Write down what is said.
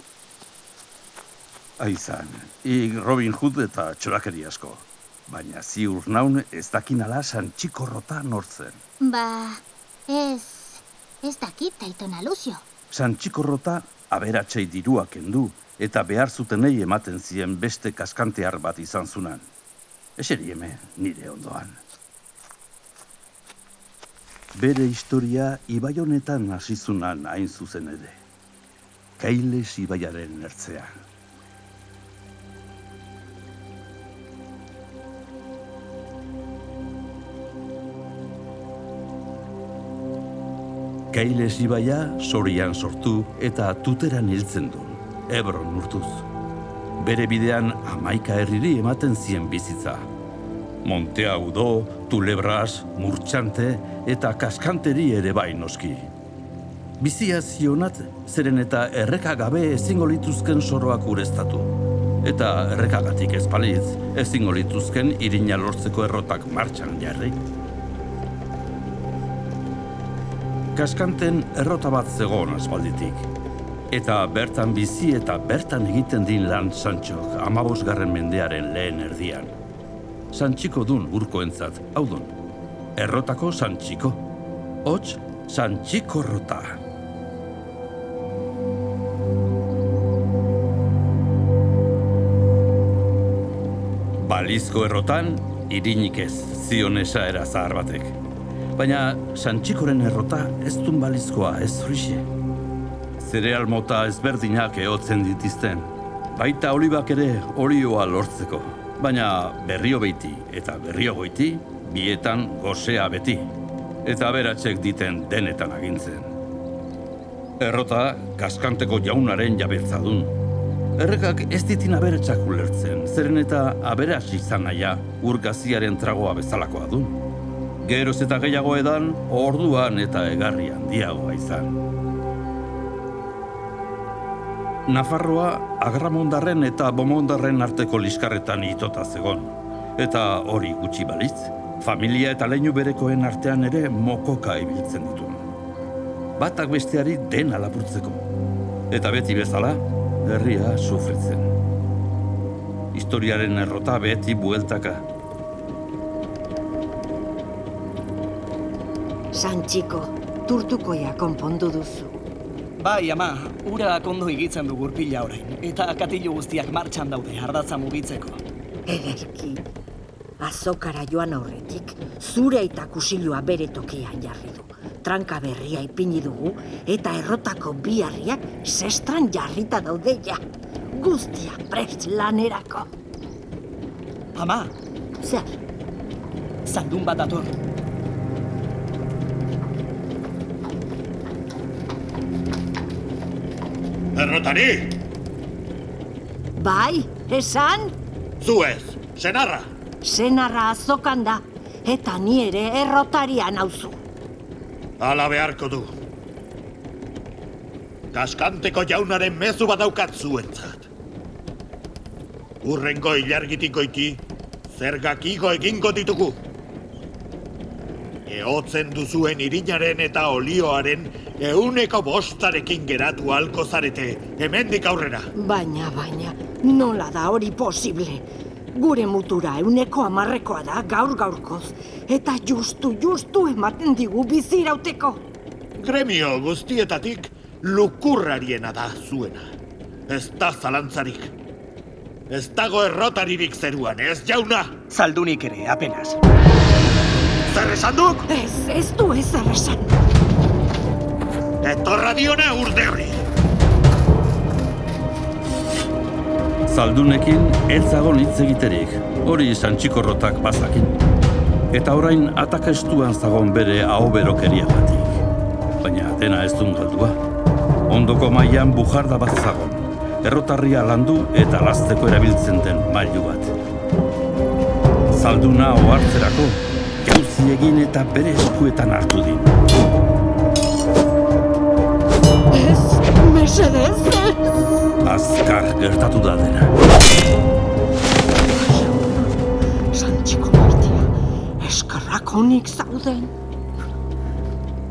Aizan, ik Robin Hood eta txorakeri asko. Baina ziur naun ez dakin ala santxikorrota nortzen. Ba, ez... Ez dakit, Aitona Lucio. Santxikorrota aberatsei dirua kendu eta behar zutenei ematen zien beste kaskantear bat izan zunan. Eseri hemen, nire ondoan. Bere historia ibai honetan hasi zunan hain zuzen ere. Kailes ibaiaren ertzean. Kailes ibaia sorian sortu eta tuteran hiltzen du, Ebron urtuz. Bere bidean amaika herriri ematen zien bizitza. Montea Udo, Tulebras, Murtxante eta Kaskanteri ere bai noski. Bizia zionat, zeren eta erreka gabe ezingo lituzken soroak ureztatu. Eta errekagatik ezpalitz, ezingo lituzken irina lortzeko errotak martxan jarri. Kaskanten errota bat zegoen aspalditik. Eta bertan bizi eta bertan egiten din lan Santxok amabosgarren mendearen lehen erdian. Santxiko dun urkoentzat, hau dun. Errotako Santxiko. Hots, Santxiko rota. Balizko errotan, irinik ez, zionesa era zahar batek. Baina Santxikoren errota ez dun balizkoa ez horixe. Zereal mota ezberdinak ehotzen ditizten. Baita olibak ere olioa lortzeko. Baina berrio beiti eta berrio goiti, bietan gozea beti. Eta beratzek diten denetan agintzen. Errota, kaskanteko jaunaren jabetza dun. Errekak ez ditin aberatsak ulertzen, zeren eta aberats izan naia urgaziaren tragoa bezalakoa du. Geroz eta gehiago edan, orduan eta egarri handiagoa izan. Nafarroa agramondarren eta bomondarren arteko liskarretan itota zegon. Eta hori gutxi balitz, familia eta leinu berekoen artean ere mokoka ibiltzen ditu. Batak besteari dena lapurtzeko. Eta beti bezala, herria sufritzen. Historiaren errota beti bueltaka. Santxiko, turtukoia konpondu duzu. Bai, ama, ura ondo higitzen du gurpila orain, eta katilu guztiak martxan daude ardatza mugitzeko. Ederki, azokara joan aurretik, zure eta kusilua bere tokian jarri du. tranka berria ipini dugu eta errotako bi harriak sestran jarrita daude ja. Guztia prest lanerako. Ama, Zer, zaldun bat dator. Errotari, bai, esan, zu ez, senarra. senarra azokan da, eta ni ere errotaria nauzu. Hala beharko du. Kaskanteko jaunaren mezu badaukat zuentzat. Urrengo ilargitik goiti, zergak igo egingo ditugu. Ehotzen duzuen irinaren eta olioaren euneko bostarekin geratu halko zarete, hemendik aurrera. Baina, baina, nola da hori posible? Gure mutura euneko amarrekoa da gaur gaurkoz, eta justu, justu ematen digu bizirauteko. Gremio guztietatik lukurrariena da zuena. Ez da zalantzarik. Ez dago errotaririk zeruan, ez jauna? Zaldunik ere, apenas. Esan duk? Ez, ez du ezer esan. Etorra diona urde hori. Zaldunekin ez zagon hitz egiterik, hori santxikorrotak bazakin. Eta orain atakestuan zagon bere ahoberokeria batik. Baina dena ez dun galdua. Ondoko mailan bujarda bat zagon. Errotarria landu eta lasteko erabiltzen den mailu bat. Zalduna ohartzerako, jauzi egin eta bere eskuetan hartu din. Ez, mesedez, ez. Azkar gertatu da dena. Santxiko martia, eskarrak onik zauden.